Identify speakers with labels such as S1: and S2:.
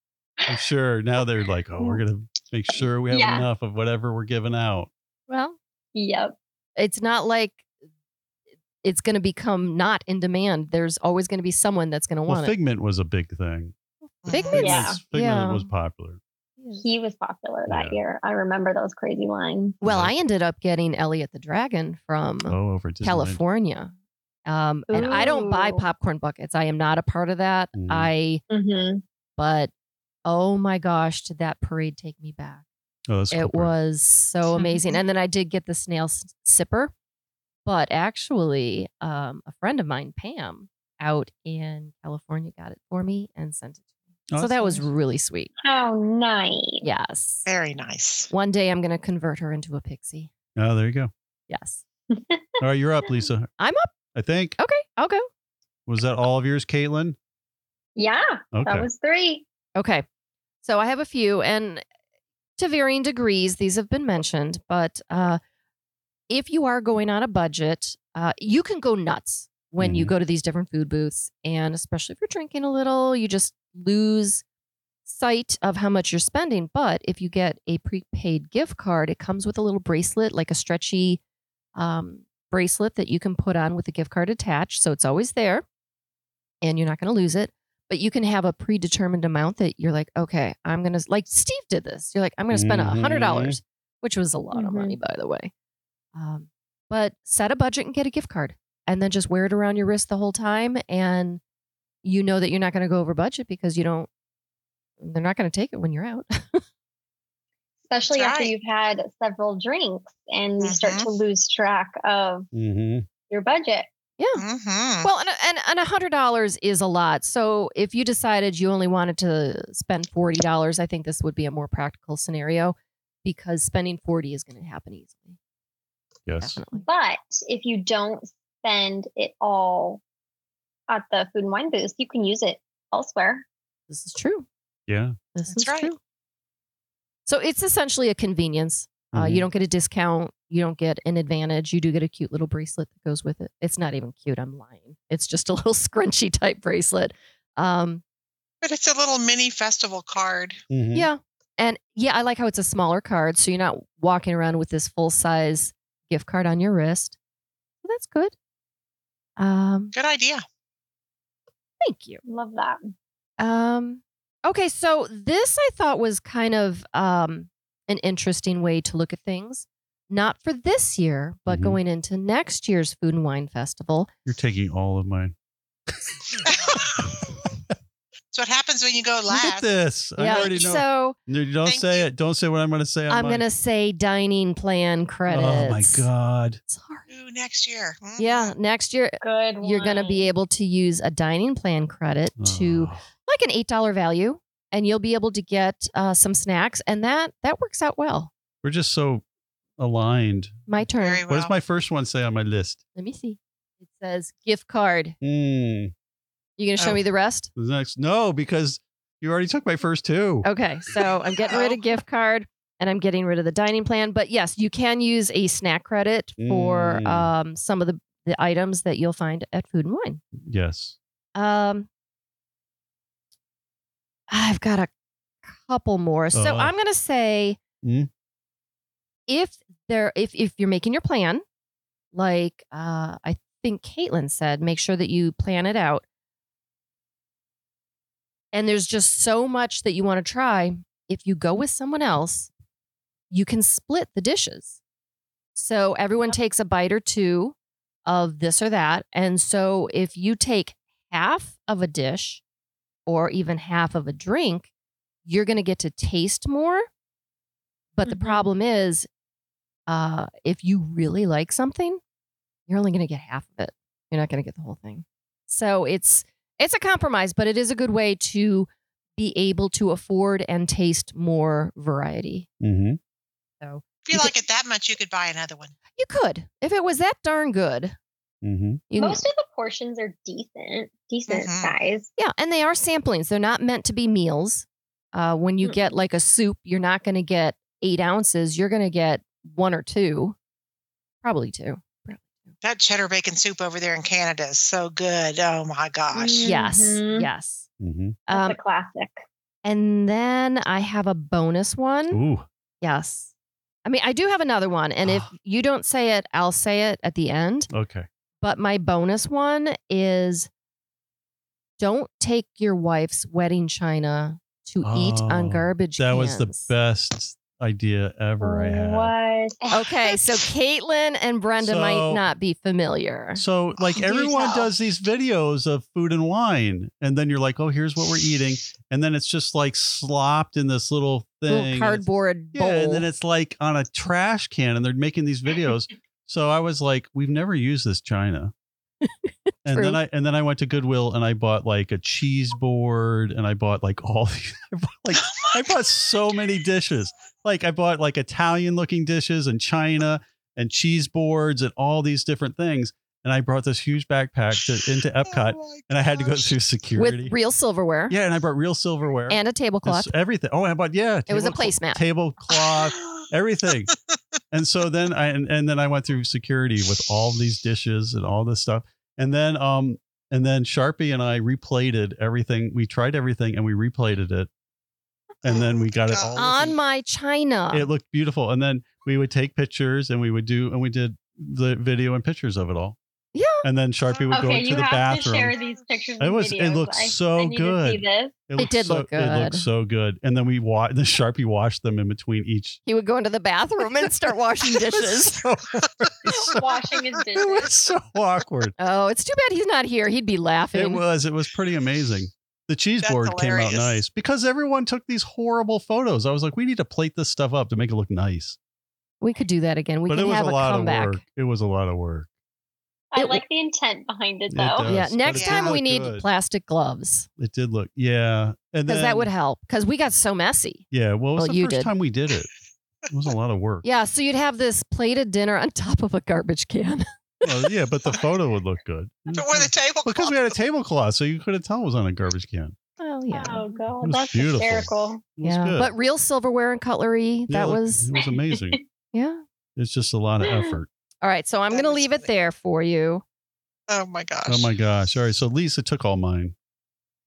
S1: I'm sure. Now they're like, "Oh, we're gonna make sure we have
S2: Yeah.
S1: enough of whatever we're giving out."
S3: Well,
S2: yep.
S3: it's not like it's going to become not in demand. There's always going to be someone that's going to
S1: Well,
S3: want
S1: Figment was a big thing.
S4: Mm-hmm.
S3: Figment?
S1: Figment's,
S2: Yeah.
S1: Figment
S3: Yeah.
S1: was popular.
S3: it.
S2: He was popular that
S1: Yeah.
S2: year. I remember those crazy lines.
S3: Well, I ended up getting Elliot the Dragon from
S1: Oh, over Disneyland.
S3: California. Um, and I don't buy
S2: Ooh.
S3: popcorn buckets. I am not a part of that.
S1: Mhm.
S3: I,
S2: Mm-hmm.
S3: but oh my gosh, did that parade take me back?
S1: Oh, that's cool
S3: it
S1: part.
S3: was so amazing. and then I did get the snail s- sipper, but actually, um, a friend of mine, Pam, out in California, got it for me and sent it to me.
S1: Oh,
S3: so
S1: that's
S3: that was
S1: nice.
S3: really sweet.
S2: How nice.
S3: Yes.
S4: Very nice.
S3: One day I'm going to convert her into a pixie.
S1: Oh, there you go.
S3: Yes.
S1: All right, you're up, Lisa.
S3: I'm up. Oh.
S1: I think.
S3: Okay. I'll go.
S1: Was that all of yours, Caitlin?
S2: Yeah,
S1: Okay.
S2: that was three.
S3: Okay. So I have a few, and to varying degrees, these have been mentioned. But uh, if you are going on a budget, uh, you can go nuts when you
S1: Mhm.
S3: go to these different food booths. And especially if you're drinking a little, you just lose sight of how much you're spending. But if you get a prepaid gift card, it comes with a little bracelet, like a stretchy um, bracelet that you can put on with the gift card attached. So it's always there and you're not going to lose it. But you can have a predetermined amount that you're like, okay, I'm going to, like Steve did this. You're like, I'm going to spend a $100, dollars which was a lot of
S2: Mhm.
S3: money, by the way. Um, but set a budget and get a gift card and then just wear it around your wrist the whole time. And you know that you're not going to go over budget because you don't, they're not going to take it when you're out.
S2: Especially
S4: That's
S2: after
S4: right.
S2: you've had several drinks and you start
S4: Mhm.
S2: to lose track of
S1: Mm-hmm.
S2: your budget.
S4: Mm-hmm.
S3: Well, and and and a hundred dollars is a lot. So if you decided you only wanted to spend forty dollars, I think this would be a more practical scenario because spending forty is going to happen easily.
S1: Yes.
S3: Definitely.
S2: But if you don't spend it all at the food and wine booth, you can use it elsewhere.
S3: This is true.
S1: Yeah.
S3: This
S4: That's
S3: is
S4: right.
S3: true. So it's essentially a convenience. Uh, you
S1: Mhm.
S3: don't get a discount. You don't get an advantage. You do get a cute little bracelet that goes with it. It's not even cute. I'm lying. It's just a little scrunchy type bracelet. Um,
S4: But it's a little mini festival card.
S1: Mhm.
S3: Yeah. And yeah, I like how it's a smaller card. So you're not walking around with this full size gift card on your wrist. So that's good. Um,
S4: Good idea.
S3: thank you.
S2: Love that.
S3: Um, okay. So this I thought was kind of um, an interesting way to look at things. Not for this year, but
S1: Mhm.
S3: going into next year's Food and Wine Festival.
S1: You're taking all of mine.
S4: That's what happens when you go
S1: Look at
S4: last.
S1: this. I already know.
S3: So
S1: No, you don't
S4: Thank
S1: say
S4: you.
S1: it. Don't say what I'm going to say. on
S3: I'm
S1: mine.
S3: going to say dining plan credits.
S1: Oh my god.
S3: Sorry.
S4: Ooh, next year. Mhm.
S3: Yeah. Next year,
S2: Good.
S3: you're going to be
S2: one.
S3: able to use a dining plan credit to
S1: Oh.
S3: like an eight dollar value, and you'll be able to get uh, some snacks, and that that works out well.
S1: We're just so aligned.
S3: My turn.
S4: Very
S1: What does
S4: well.
S1: my first one say on my list?
S3: Let me see. It says gift card.
S1: Mm.
S3: You gonna show
S4: Oh.
S3: me the rest?
S1: The next, no, because You already took my first two.
S3: Okay, so I'm getting
S4: Oh.
S3: rid of gift card and I'm getting rid of the dining plan. But yes, you can use a snack credit for
S1: Mm.
S3: um, some of the, the items that you'll find at Food and Wine.
S1: Yes.
S3: Um, I've got a couple more, so
S1: Oh.
S3: I'm gonna say
S1: Mm.
S3: if there, if if you're making your plan, like uh, I think Caitlin said, make sure that you plan it out. And there's just so much that you want to try. If you go with someone else, you can split the dishes. So everyone takes a bite or two of this or that. And so if you take half of a dish or even half of a drink, you're going to get to taste more. But the
S2: Mhm.
S3: problem is, uh, if you really like something, you're only going to get half of it. You're not going to get the whole thing. So it's it's a compromise, but it is a good way to be able to afford and taste more variety.
S1: Mm-hmm.
S4: If you
S3: You
S4: like it that much, you could buy another one.
S3: You could, if it was that darn good.
S1: Mm-hmm.
S3: You
S2: Most of the portions are decent, decent
S4: Mhm.
S2: size.
S3: Yeah, and they are samplings. They're not meant to be meals. Uh, when
S1: Hmm.
S3: you get like a soup, you're not going to get eight ounces. You're going to get one or two, probably two.
S4: That cheddar bacon soup over there in Canada is so good. Oh my gosh.
S2: Mm.
S3: Yes,
S2: Mhm.
S3: yes.
S1: Mm-hmm.
S2: That's
S3: Um,
S2: a classic.
S3: and then I have a bonus one.
S1: Ooh.
S3: Yes. I mean, I do have another one. And if you don't say it, I'll say it at the end.
S1: Okay.
S3: But my bonus one is don't take your wife's wedding china to eat
S1: Oh,
S3: on garbage
S1: That was the
S3: cans.
S1: best idea ever I had.
S2: What?
S1: Mm.
S3: Okay, so Caitlin and Brenda might
S1: So-
S3: not be familiar.
S1: So, like,
S4: Oh,
S1: everyone
S4: no.
S1: does these videos of food and wine, and then you're like, oh, here's what we're eating. And then it's just like slopped in this little thing. and
S3: Little
S1: it's-
S3: cardboard
S1: yeah,
S3: bowl.
S1: and then it's like on a trash can, and they're making these videos. so I was like, we've never used this china. And
S3: True.
S1: then I and then I went to Goodwill and I bought like a cheese board and I bought like all these I bought, like I bought so many dishes. Like I bought like Italian looking dishes and china and cheese boards and all these different things. And I brought this huge backpack to, into Epcot
S4: Oh
S1: and I had to go through security.
S3: with real silverware
S1: yeah, and I brought real silverware
S3: and a
S1: and
S3: tablecloth.
S1: s- everything. Oh, I bought yeah.
S3: It was a
S1: tablecloth-
S3: placemat.
S1: Tablecloth, everything. and so then I and, and then I went through security with all these dishes and all this stuff. And then um and then Sharpie and I replated everything. We tried everything and we replated it. And then we got it all
S3: on my china.
S1: It looked beautiful. And then we would take pictures and we would do and we did the video and pictures of it all.
S3: Yeah.
S1: And then Sharpie would go
S2: Okay,
S1: into
S2: you
S1: the
S2: have
S1: bathroom.
S2: to share these pictures.
S1: It was- it
S2: and videos.
S1: looks
S2: I,
S1: so
S2: I need To see
S1: good.
S2: this.
S3: It
S1: looked
S3: did
S1: so,
S3: look
S1: It looked
S3: good.
S1: so good. And then we wa- the Sharpie washed them in between each
S3: he would go into the bathroom and start washing
S1: It was
S3: dishes.
S1: so- it was so-
S2: Washing his dishes.
S1: it was so awkward.
S3: Oh, it's too bad he's not here. He'd be laughing.
S1: It was. It was pretty amazing. The cheese
S4: That's
S1: board came out
S4: hilarious.
S1: nice because everyone took these horrible photos. I was like, we need to plate this stuff up to make it look nice.
S3: We could do that again. We
S1: but
S3: could
S1: it was
S3: have
S1: a lot
S3: comeback.
S1: of work. It was a lot of work.
S2: I
S3: It-
S2: like the intent behind it
S1: It
S2: though.
S1: does.
S3: Yeah,
S1: Yes, but
S3: next
S4: it
S3: time
S1: did
S3: we
S1: look
S3: need
S1: good.
S3: plastic gloves
S1: It did look, yeah. And
S3: because
S1: then,
S3: that would help because we got so messy.
S1: Yeah. Well, it was
S3: Well,
S1: the
S3: you
S1: first
S3: did.
S1: time we did it. It was a lot of work.
S3: Yeah, so you'd have this plated dinner on top of a garbage can.
S1: Well, yeah, but the photo would look good. Mm,
S4: But where the table
S1: because we had a tablecloth, so you couldn't tell it was on a garbage can.
S3: Oh yeah.
S2: Oh
S1: It was
S2: god, that's
S1: beautiful.
S2: hysterical.
S1: It was
S3: yeah.
S1: good.
S3: But real silverware and cutlery,
S1: Yeah,
S3: that
S1: it looked-
S3: was
S1: it was amazing.
S3: yeah.
S1: It's just a lot of effort.
S3: All right, so I'm
S4: That
S3: going to
S4: was
S3: leave it
S4: great.
S3: there for you.
S4: oh my gosh.
S1: Oh my gosh! All right, so Lisa took all mine.